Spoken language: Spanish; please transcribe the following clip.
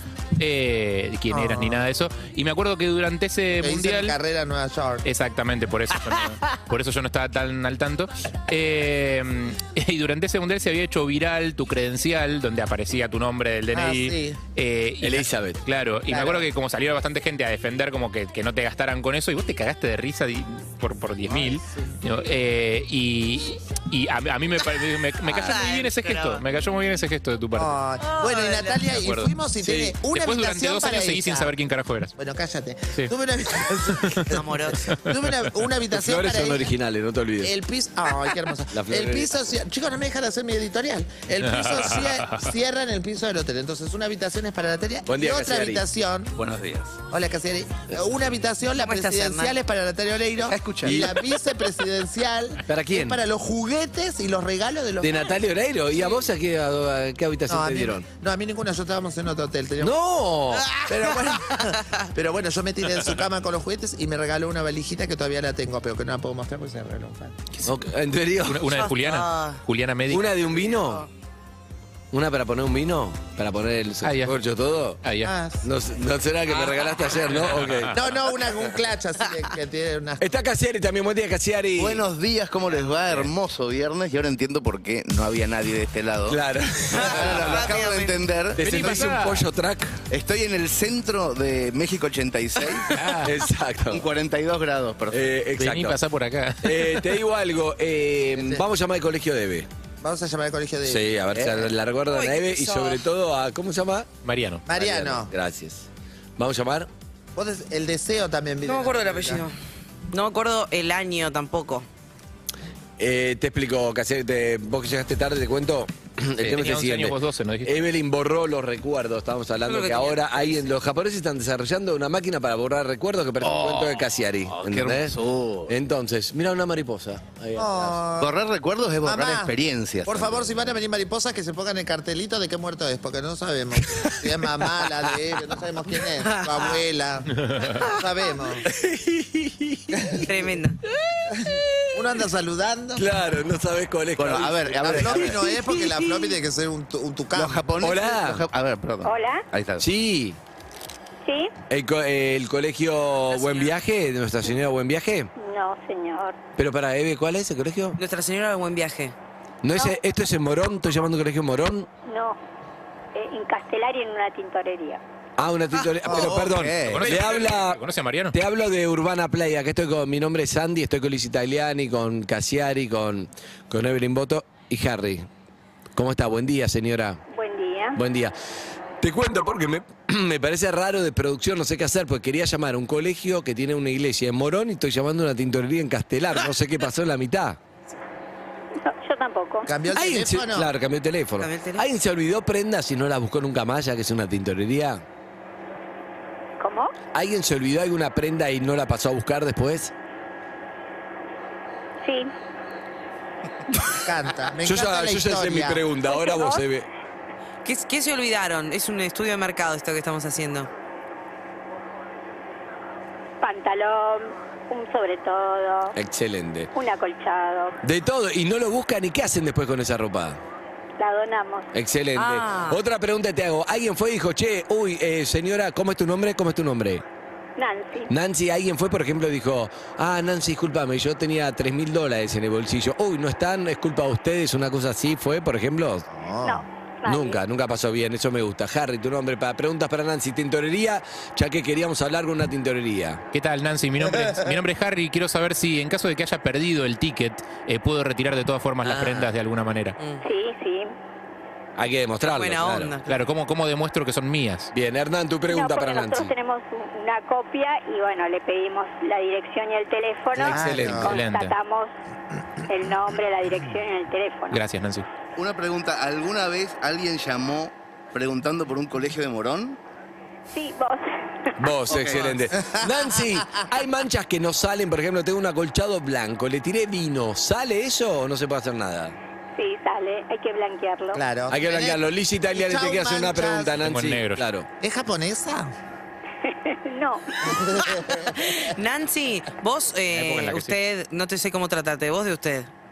eh, quién eras ni nada de eso. Y me acuerdo que durante ese Que hice mi mundial. carrera en Nueva York. Exactamente, por eso, yo no, por eso yo no estaba tan al tanto. Eh, y durante ese mundial se había hecho viral tu credencial, donde aparecía tu nombre del DNI. Ah, sí. Eh, y- Elizabeth. Claro, y me Claro. acuerdo que como salió bastante gente a defender como que, que no te gastaran con eso, y vos te cagaste de risa di- por, por 10 mil. eh, y y a, a mí me, pare- me, me cayó muy bien ese gesto, me cayó muy bien ese gesto de tu parte. Ay. Ah, Bueno, y Natalia, De y acuerdo. fuimos y Sí. tiene Después una durante habitación dos para años seguí sin ella. saber quién carajo eras. Bueno, cállate. Sí. Tuve una habitación. Amoroso. Tuve una, una Las habitación flores para son ella. originales, no te olvides. El piso. Ay, qué hermoso. La flor El de- piso. cie- Chicos, no me dejan hacer mi editorial. El piso cie- cierra en el piso del hotel. Entonces, una habitación es para Natalia Buen día, y otra Cassiari. habitación. Buenos días. Hola, Casieri. Una habitación, la ¿Cómo estás, presidencial Hernán? es para Natalia Oreiro. Escucha. Y Ah, la vicepresidencial ¿Para quién? es para los juguetes y los regalos de los ¿De Natalia Oreiro? ¿Y a vos a qué, a- a qué habitación No, Ah. a te mí- dieron? no, a mí ninguna, yo estábamos en otro hotel. teníamos- ¡No! Pero bueno, pero bueno, yo me tiré en su cama con los juguetes y me regaló una valijita que todavía la tengo, pero que no la puedo mostrar porque se me regaló un fan. Ok, ¿En serio? Una, una de Juliana, Juliana Medi. ¿Una de un vino? ¿Una para poner un vino? ¿Para poner el corcho todo? ya. Ah, sí. no, se- no será que me regalaste ayer, ¿no? Ok. Ah. No, no, una, un clutch así que, que tiene unas. Está Casiari también, buen día Casiari. Buenos días, ¿cómo les va? Hermoso viernes y ahora entiendo por qué no había nadie de este lado. Claro. Ahora lo acabo de entender. ¿Te sentís un pollo track? Estoy en el centro de México 86. Ah. Exacto. Eh, Un 42 grados, perfecto. exacto. Vení, pasá por acá. Eh, te digo algo, eh, vamos a llamar al colegio de Eve. Vamos a llamar al colegio de. Sí, a ver si Eh. la recuerdan Uy, a qué Eve y pesada. sobre todo a, ¿cómo se llama? Mariano. Mariano. Gracias. Vamos a llamar. Vos des- el deseo también, No me acuerdo el apellido. No me acuerdo el año tampoco. Eh, te explico, Casiari, te- vos que llegaste tarde, te cuento. El tema es tenía el 11 siguiente. años, vos 12, ¿no dijiste? Evelyn borró los recuerdos. Estábamos hablando Creo que, que tenía- ahora hay en los japoneses están desarrollando una máquina para borrar recuerdos que parece un cuento Oh, de Casiari. ¿entendés? Entonces, mira una mariposa. ahí Oh. atrás. Borrar recuerdos es borrar Mamá, experiencias. Por favor, si van a venir mariposas, que se pongan el cartelito de qué muerto es, porque no sabemos. Si es mamá, la de Eve, no sabemos quién es. Tu abuela. No sabemos. Tremendo. Uno anda saludando. Claro, no sabes cuál es. Bueno, a ver, a La ver. floppy no es porque la floppy tiene que ser un, tu- un tucán. Los japoneses. Hola. los ja- a ver, perdón. Hola, Ahí está. Sí, ¿sí? el, co- el colegio Buen Viaje, de Nuestra Señora Buen Viaje. No, señor. Pero para Eve, ¿cuál es el colegio? Nuestra Señora de Buen Viaje. No, es, esto es en Morón, estoy llamando colegio Morón. No. Eh, en Castelar y en una tintorería. Ah, una tutoría. pero ok. perdón, ¿Lo conoce te a Mariano? habla. ¿Lo conoce a Mariano? Te hablo de Urbana Playa, que estoy con. Mi nombre es Sandy, estoy con Liz Italiani, con Cassiari, con, con Evelyn Boto y Harry. ¿Cómo está? Buen día, señora. Buen día. Buen día. Te cuento porque me, me parece raro de producción, no sé qué hacer, porque quería llamar a un colegio que tiene una iglesia en Morón y estoy llamando a una tintorería en Castelar. No sé qué pasó en la mitad. No, yo tampoco. ¿Cambió el Alguien se- teléfono? claro, cambió el teléfono. Cambió el teléfono. ¿Alguien se olvidó prendas y no la buscó nunca más, ya que es una tintorería? ¿Cómo? ¿Alguien se olvidó alguna prenda y no la pasó a buscar después? Sí. Me encanta. Me Yo encanta ya, la yo ya sé mi historia. pregunta, ahora vos se ve. ¿Qué, qué se olvidaron? Es un estudio de mercado esto que estamos haciendo. Pantalón, un sobre todo, Excelente. un acolchado. De todo, y no lo buscan y qué hacen después con esa ropa. La donamos. Excelente. Ah. Otra pregunta te hago. ¿Alguien fue y dijo, che, uy, eh, señora, ¿cómo es tu nombre? ¿Cómo es tu nombre? Nancy. Nancy, alguien fue, por ejemplo, dijo, ah, Nancy, discúlpame, yo tenía 3 mil dólares en el bolsillo. Uy, no están, es culpa de ustedes, una cosa así, ¿fue, por ejemplo? No. nadie. Nunca, nunca pasó bien, eso me gusta. Harry, tu nombre, para preguntas para Nancy, tintorería, ya que queríamos hablar con una tintorería. ¿Qué tal, Nancy? Mi nombre, es, mi nombre es Harry y quiero saber si, en caso de que haya perdido el ticket, eh, puedo retirar de todas formas Ah. las prendas de alguna manera. Sí, sí. Hay que demostrarlo. Buena claro. onda. Claro, ¿cómo, ¿cómo demuestro que son mías? Bien, Hernán, tu No, porque nosotros tenemos un- una copia y bueno, le pedimos la dirección y el teléfono. Excelente. Excelente. Constatamos el nombre, la dirección y el teléfono. Gracias, Nancy. Una pregunta. ¿Alguna vez alguien llamó preguntando por un colegio de Morón? Sí, vos. Vos, Ok. excelente. Nancy, hay manchas que no salen, por ejemplo, tengo un acolchado blanco, le tiré vino, ¿sale eso o no se puede hacer nada? Sí, sale. Hay que blanquearlo. Claro. Hay que blanquearlo. Liz Italia te Chau, quiere hacer una manchas. pregunta, Tengo Nancy. en negro. Claro. ¿Es japonesa? no. Nancy, vos, eh, La época en la que usted, no te sé cómo tratarte, vos de usted.